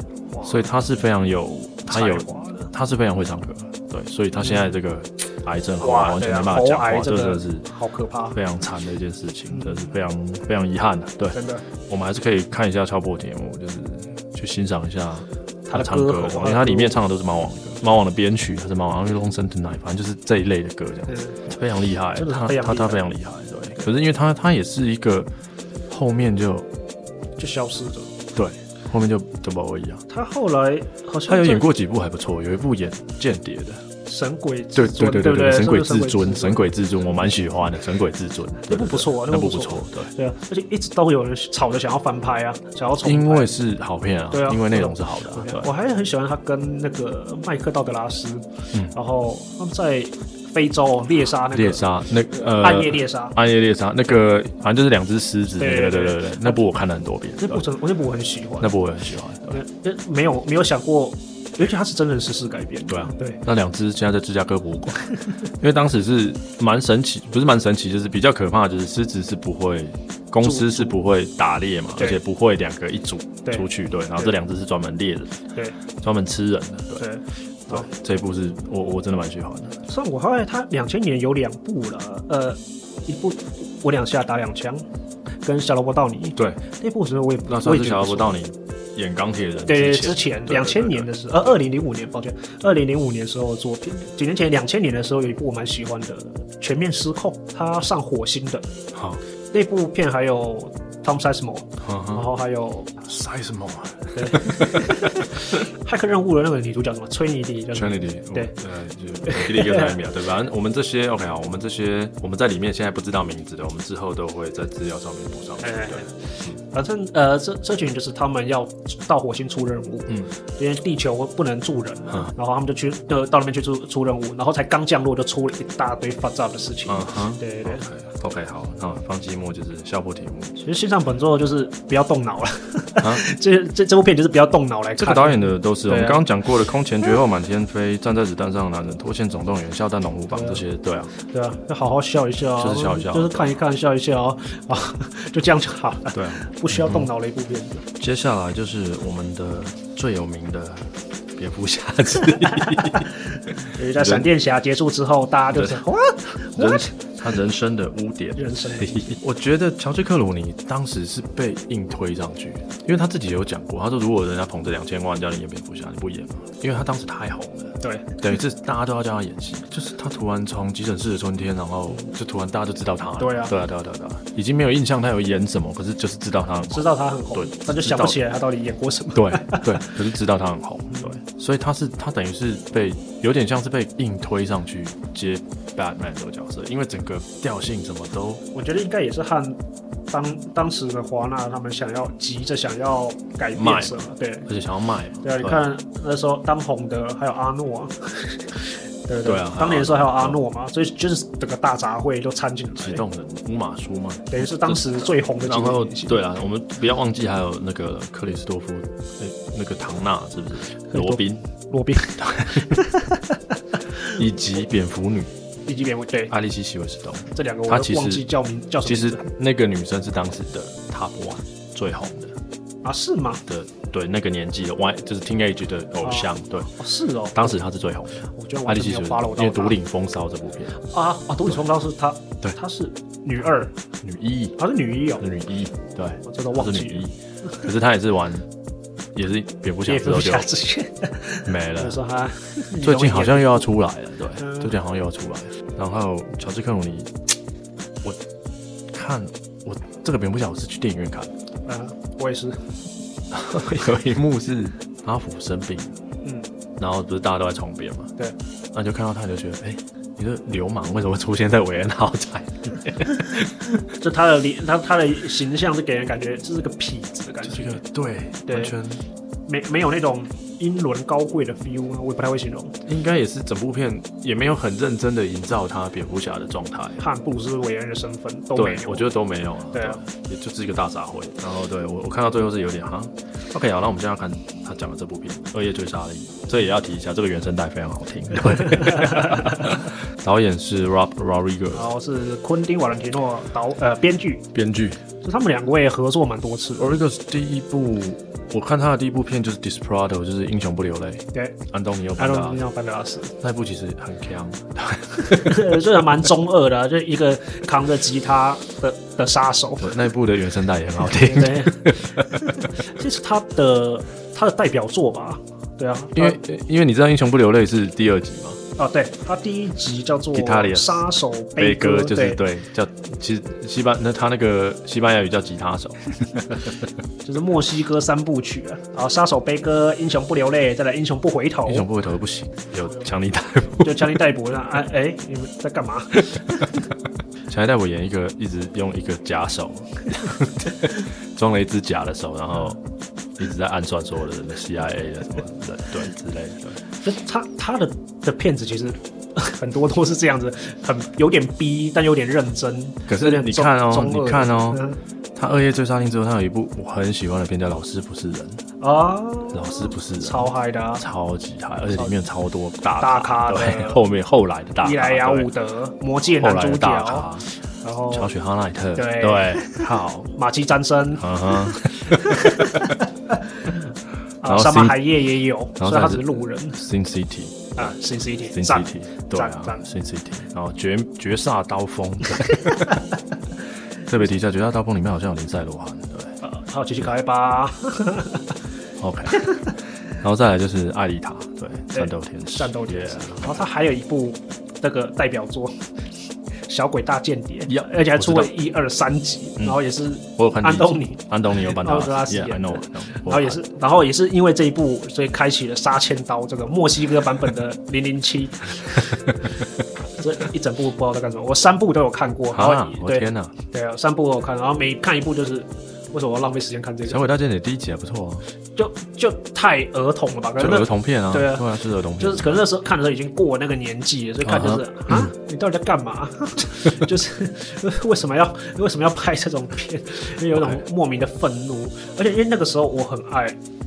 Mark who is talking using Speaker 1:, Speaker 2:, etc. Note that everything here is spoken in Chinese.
Speaker 1: 哦哇
Speaker 2: 所以他是非常有，他有
Speaker 1: 才华的
Speaker 2: 他是非常会唱歌，对，所以他现在这个癌症喉
Speaker 1: 哇
Speaker 2: 完全
Speaker 1: 对啊
Speaker 2: 没办法
Speaker 1: 喉
Speaker 2: 讲话，
Speaker 1: 癌
Speaker 2: 这
Speaker 1: 这
Speaker 2: 真
Speaker 1: 个
Speaker 2: 的是
Speaker 1: 好可怕，
Speaker 2: 非常惨的一件事情，这是非常非常遗憾的。对，
Speaker 1: 真的，
Speaker 2: 我们还是可以看一下超破节目，就是去欣赏一下
Speaker 1: 他的
Speaker 2: 唱歌
Speaker 1: 歌
Speaker 2: 的
Speaker 1: 喉
Speaker 2: 东西，因为它
Speaker 1: 他的
Speaker 2: 里
Speaker 1: 歌
Speaker 2: 面唱的都是猫王的歌，猫王的编曲还是猫王《Long s e n t Night》，反正就是这一类的歌这样。
Speaker 1: 嗯。
Speaker 2: 非常厉害，
Speaker 1: 真的是
Speaker 2: 他
Speaker 1: 非常厉
Speaker 2: 他
Speaker 1: 害
Speaker 2: 他非常厉害，对。可是因为他他也是一个后面就
Speaker 1: 就消失了。
Speaker 2: 对后面就就不会一样。
Speaker 1: 他后来好像
Speaker 2: 啊他有演过几部还不错，有一部演间谍的，
Speaker 1: 《神鬼至
Speaker 2: 对
Speaker 1: 尊》，
Speaker 2: 对对对
Speaker 1: 对不对，
Speaker 2: 神鬼
Speaker 1: 是不是
Speaker 2: 至尊，神
Speaker 1: 神鬼
Speaker 2: 鬼至尊，我蛮喜欢的，神鬼至尊，对
Speaker 1: 那部不错
Speaker 2: 对
Speaker 1: 啊
Speaker 2: 对那部
Speaker 1: 那部
Speaker 2: 不
Speaker 1: 不
Speaker 2: 错
Speaker 1: 错，
Speaker 2: 对，
Speaker 1: 对啊，而且一直都有人吵着想要翻拍啊，想要重拍
Speaker 2: 因为是好片啊
Speaker 1: 对啊，
Speaker 2: 因为内容是好的啊，对，
Speaker 1: 我还很喜欢他跟那个麦克道格拉斯，然后他们在非洲猎杀那个
Speaker 2: 嗯猎杀那呃
Speaker 1: 暗夜猎杀。
Speaker 2: 暗夜猎杀那个，反正就是两只狮子，
Speaker 1: 对
Speaker 2: 对对对
Speaker 1: 对
Speaker 2: 对对，那部我看了很多遍，
Speaker 1: 那部
Speaker 2: 对
Speaker 1: 真的，我那部我很喜欢
Speaker 2: 呃那。部我也很喜欢，对
Speaker 1: 那那没有没有想过，尤其他是真人实事改编。
Speaker 2: 对啊
Speaker 1: 对，
Speaker 2: 那两只现在在芝加哥博物馆， 因为当时是蛮神奇，不是蛮神奇，就是比较可怕，就是狮子是不会，公狮是不会打猎嘛，而
Speaker 1: 对
Speaker 2: 且不会两个一组
Speaker 1: 对
Speaker 2: 出去，对，然后这两只是专门猎人，
Speaker 1: 对
Speaker 2: 专门吃人的，对，对
Speaker 1: 对。
Speaker 2: 这一部是我我真的蛮喜欢的，
Speaker 1: 虽然我后来他两千年有两部了，呃，一部《我两下打两枪》跟小萝卜道尼，
Speaker 2: 对，
Speaker 1: 那部时候我也
Speaker 2: 那
Speaker 1: 我
Speaker 2: 算
Speaker 1: 也
Speaker 2: 是
Speaker 1: 觉
Speaker 2: 小萝
Speaker 1: 得不
Speaker 2: 卜
Speaker 1: 错
Speaker 2: 到你演钢铁人
Speaker 1: 对对，
Speaker 2: 之
Speaker 1: 之前
Speaker 2: 对
Speaker 1: 两千
Speaker 2: 对
Speaker 1: 年
Speaker 2: 对
Speaker 1: 的时候，呃，二零零五年，抱歉，二零零五年时候的作品，几年前两千年的时候有一部我蛮喜欢的《全面失控》，他上火星的
Speaker 2: 好，
Speaker 1: 那部片，还有 Tom Sizemore，
Speaker 2: 嗯
Speaker 1: 然
Speaker 2: 哼，
Speaker 1: 后还有
Speaker 2: 塞什么啊
Speaker 1: 《骇客任务》的那个女主角什么崔妮蒂，叫什么
Speaker 2: ？Trinity，我
Speaker 1: 对
Speaker 2: 呃，就第一个台秒，对，反正我们这些 OK 好，我们这些我们在里面现在不知道名字的，我们之后都会在资料上面补上去，
Speaker 1: 哎
Speaker 2: 对。
Speaker 1: 反正呃，这这群就是他们要到火星出任务，
Speaker 2: 嗯，
Speaker 1: 因为地球不能住人嘛，
Speaker 2: 嗯
Speaker 1: 然后他们就去呃到那边去出出任务，然后才刚降落就出了一大堆 fuck up 的事情，
Speaker 2: 嗯哼，
Speaker 1: 对对对
Speaker 2: OK，OK，好，那方寂寞就是笑破题目，
Speaker 1: 其实线上本作就是不要动脑了，这这这部片就是比较动脑来
Speaker 2: 啊这
Speaker 1: 看。
Speaker 2: 个导演的都是我
Speaker 1: 对啊
Speaker 2: 们刚刚讲过的《空前绝后》《满天飞》《站在子弹上的男人》《脱线总动员》《笑弹龙虎榜》这些，对啊，
Speaker 1: 对啊，要好好笑一笑啊，
Speaker 2: 就是笑一笑
Speaker 1: 就是看一看笑一笑啊，啊，就这样就好了，
Speaker 2: 对啊。
Speaker 1: 不需要动脑的一部片子。
Speaker 2: 接下来就是我们的最有名的蝙蝠侠之 一，
Speaker 1: 所以在闪电侠结束之后，大家就是哇，
Speaker 2: 人他人生的污点。
Speaker 1: 人生
Speaker 2: 我觉得乔治克鲁尼当时是被硬推上去，因为他自己有讲过，他说如果人家捧着两千万叫你演蝙蝠侠，你不演吗？因为他当时太红了。
Speaker 1: 对
Speaker 2: 等于是大家都要叫他演戏，就是他突然从《急诊室的春天》，然后就突然大家就知道他了。
Speaker 1: 对啊
Speaker 2: 对啊，对啊，对啊，对啊已经没有印象他有演什么，可是就是知道他很红。
Speaker 1: 知道他很红
Speaker 2: 对，
Speaker 1: 但就想不起来他到底演过什么。
Speaker 2: 对对，可是知道他很红，对，所以他是他等于是被有点像是被硬推上去接 Batman 这个角色，因为整个调性什么都
Speaker 1: 我觉得应该也是和当当时的华纳他们想要急着想要改变
Speaker 2: 卖
Speaker 1: 什么，对
Speaker 2: 而且想要卖呃嘛。
Speaker 1: 对啊，你看那时候当红的还有阿诺啊。 对不
Speaker 2: 对啊还有
Speaker 1: 当年的时候还有阿诺嘛，所以就是整个大杂烩都掺进
Speaker 2: 启
Speaker 1: 来，
Speaker 2: 动人乌马书嘛。
Speaker 1: 等于是当时最红的几
Speaker 2: 然
Speaker 1: 个
Speaker 2: 后
Speaker 1: 明星。
Speaker 2: 对啊，我们不要忘记还有那个克里斯多夫，哎，那个唐纳是不是
Speaker 1: 多
Speaker 2: 罗宾，
Speaker 1: 罗宾
Speaker 2: 以及蝙蝠女
Speaker 1: 以及蝙蝠，对
Speaker 2: 艾丽西·希维斯东。
Speaker 1: 这两个我
Speaker 2: 啊他
Speaker 1: 都
Speaker 2: 其实
Speaker 1: 忘记叫名叫什么
Speaker 2: 其
Speaker 1: 名字
Speaker 2: 实那个女生是当时的 Top One 最红的
Speaker 1: 啊是吗？
Speaker 2: 的，对那个年纪的 Y 就是 Teenage 的偶像，对，
Speaker 1: 哦是哦，
Speaker 2: 当时她是最红的。
Speaker 1: 我觉得
Speaker 2: 艾
Speaker 1: 完
Speaker 2: 丽
Speaker 1: 全
Speaker 2: 西·
Speaker 1: 没有
Speaker 2: 史
Speaker 1: follow 到
Speaker 2: 因为《
Speaker 1: 他
Speaker 2: 独领风骚》这部片，
Speaker 1: 啊啊，独领风骚是她，
Speaker 2: 对
Speaker 1: 她是女二，
Speaker 2: 女一，
Speaker 1: 她是女一哦
Speaker 2: 是，女一，对，
Speaker 1: 我真的
Speaker 2: 她
Speaker 1: 忘
Speaker 2: 是
Speaker 1: 记
Speaker 2: 女
Speaker 1: 了
Speaker 2: 一，可是她也是玩，也是蝙蝠侠之
Speaker 1: 蝙蝠
Speaker 2: 后就
Speaker 1: 侠之前，
Speaker 2: 没
Speaker 1: 就
Speaker 2: 了
Speaker 1: 是。说她
Speaker 2: 嗯最近好像又要出来了，对，
Speaker 1: 嗯
Speaker 2: 最近好像又要出来了。然后乔治·克鲁尼，我看我这个蝙蝠侠我是去电影院看的，
Speaker 1: 啊，我也是，
Speaker 2: 有一幕是阿福生病了。
Speaker 1: 嗯，
Speaker 2: 然后不是大家都在床边嘛，
Speaker 1: 对，
Speaker 2: 那就看到他你就觉得，哎、你这流氓为什么出现在韦恩豪宅？
Speaker 1: 就她的脸，她她的形象是给人感觉这是个痞子的感
Speaker 2: 这
Speaker 1: 觉，
Speaker 2: 个对，
Speaker 1: 对
Speaker 2: 完全
Speaker 1: 没没有那种英伦高贵的 feel 啊，我也不太会形容。
Speaker 2: 应该也是整部片也没有很认真的营造他蝙蝠侠的状态。啊
Speaker 1: 汉布斯韦恩的身份都没
Speaker 2: 对，
Speaker 1: 有，
Speaker 2: 我觉得都没有了，
Speaker 1: 对啊
Speaker 2: 也就是一个大杂烩。然后对我我看到最后是有点哈，OK 好，那我们现在要看他讲的这部片《恶夜追杀令》，这也要提一下，这个原声带非常 好听。对，导演是 Rob Rodriguez，
Speaker 1: 然后是昆汀·瓦伦提诺导呃编剧，
Speaker 2: 编剧
Speaker 1: 就他们两位合作蛮多次的。
Speaker 2: Origos 第一部，我看他的第一部片就是《Desperado》，就是《英雄不流泪》，
Speaker 1: 对，
Speaker 2: 安东尼奥·
Speaker 1: 艾
Speaker 2: 班达
Speaker 1: 伦·班德拉斯，
Speaker 2: 那一部其实很强，
Speaker 1: 这还蛮中二的啊、就一个扛着吉他的的杀手。
Speaker 2: 对那一部的原声带也很好听，
Speaker 1: 对， 这是他的他的代表作吧？对啊，
Speaker 2: 因为因为你知道《英雄不流泪》是第二集嘛，
Speaker 1: 啊，对他第一集叫做
Speaker 2: Guitarist
Speaker 1: 杀手
Speaker 2: 啊悲
Speaker 1: 歌
Speaker 2: 歌》，就是
Speaker 1: 对，
Speaker 2: 对叫其实西班那他那个西班牙语叫吉他手，
Speaker 1: 哦就是墨西哥三部曲啊，啊，杀手悲歌、英雄不流泪，再来英雄不回头
Speaker 2: 英，雄不回头不行，有强尼戴普，
Speaker 1: 就强力逮捕那哎哎，你们在干嘛？
Speaker 2: 强尼戴普演一个一直用一个假手， 装了一只假的手，然后一直在暗算所有的人的 CIA 的什么人对之类的。对
Speaker 1: 就他他的的片子其实很多都是这样子，很有点逼，但有点认真。
Speaker 2: 可是
Speaker 1: 有点
Speaker 2: 你
Speaker 1: 中
Speaker 2: 看哦
Speaker 1: 中二
Speaker 2: 你看哦
Speaker 1: 嗯
Speaker 2: 他《二夜追杀令》之后，他有一部我很喜欢的片叫《老师不是人》，
Speaker 1: 啊，
Speaker 2: 老师不是人，
Speaker 1: 超嗨的啊！
Speaker 2: 超级嗨，而且里面超多大
Speaker 1: 大咖的
Speaker 2: 对， 后面后来的大咖，
Speaker 1: 伊莱雅
Speaker 2: 啊对
Speaker 1: 伍德、魔戒
Speaker 2: 后
Speaker 1: 男
Speaker 2: 来
Speaker 1: 主
Speaker 2: 的大
Speaker 1: 角，
Speaker 2: 咖，
Speaker 1: 然后
Speaker 2: 乔雪哈奈特，
Speaker 1: 哦对
Speaker 2: 对，好，
Speaker 1: 马基詹森，
Speaker 2: 嗯哼，
Speaker 1: 啊，
Speaker 2: 然后
Speaker 1: 沙马
Speaker 2: Sin-
Speaker 1: 海夜也有，
Speaker 2: 然后
Speaker 1: 虽然他
Speaker 2: 再
Speaker 1: 只是路人
Speaker 2: Sin City。
Speaker 1: 啊。Sin City，
Speaker 2: Sin
Speaker 1: 赞
Speaker 2: City，对啊
Speaker 1: 赞
Speaker 2: ，Sin City，然后绝绝煞刀锋， 对特别提一下，绝煞刀锋里面好像有林赛罗韩，对
Speaker 1: 呃还有杰西卡艾巴、
Speaker 2: ，OK，然后再来就是艾丽塔，对，战斗天使，
Speaker 1: 战斗天使
Speaker 2: Yeah，
Speaker 1: 然后他还有一部那个代表作《小鬼大间谍》
Speaker 2: Yeah，，
Speaker 1: 而且还出
Speaker 2: 我
Speaker 1: 了
Speaker 2: 知嗯
Speaker 1: 一二三集，然后也是
Speaker 2: 我有看第一
Speaker 1: 安
Speaker 2: 集
Speaker 1: 东尼，哦
Speaker 2: 安东尼有版
Speaker 1: 奥德拉斯
Speaker 2: y e a
Speaker 1: 演
Speaker 2: h I
Speaker 1: 的
Speaker 2: know，I know，我有看
Speaker 1: 然后也是，然后也是因为这一部，所以开启了《杀千刀》这个墨西哥版本的《零 零七》，这一整部不知道在干什么。我三部都有看过，然后
Speaker 2: 啊，
Speaker 1: 哦也
Speaker 2: 我
Speaker 1: 对
Speaker 2: 天哪，
Speaker 1: 对啊，三部都有看，然后每看一部就是为什么要浪费时间看这
Speaker 2: 小
Speaker 1: 个？
Speaker 2: 鬼大间谍第一集还不错啊，
Speaker 1: 就就太儿童了吧？可
Speaker 2: 就儿
Speaker 1: 能那
Speaker 2: 童片啊，
Speaker 1: 对啊
Speaker 2: 啊，是儿童片，
Speaker 1: 就是可能那时候看的时候已经过那个年纪了，所以看就是啊，你到底在干嘛？ 就是为什么要为什么要拍这种片？因为有一种莫名的愤怒，而且因为那个时候我很爱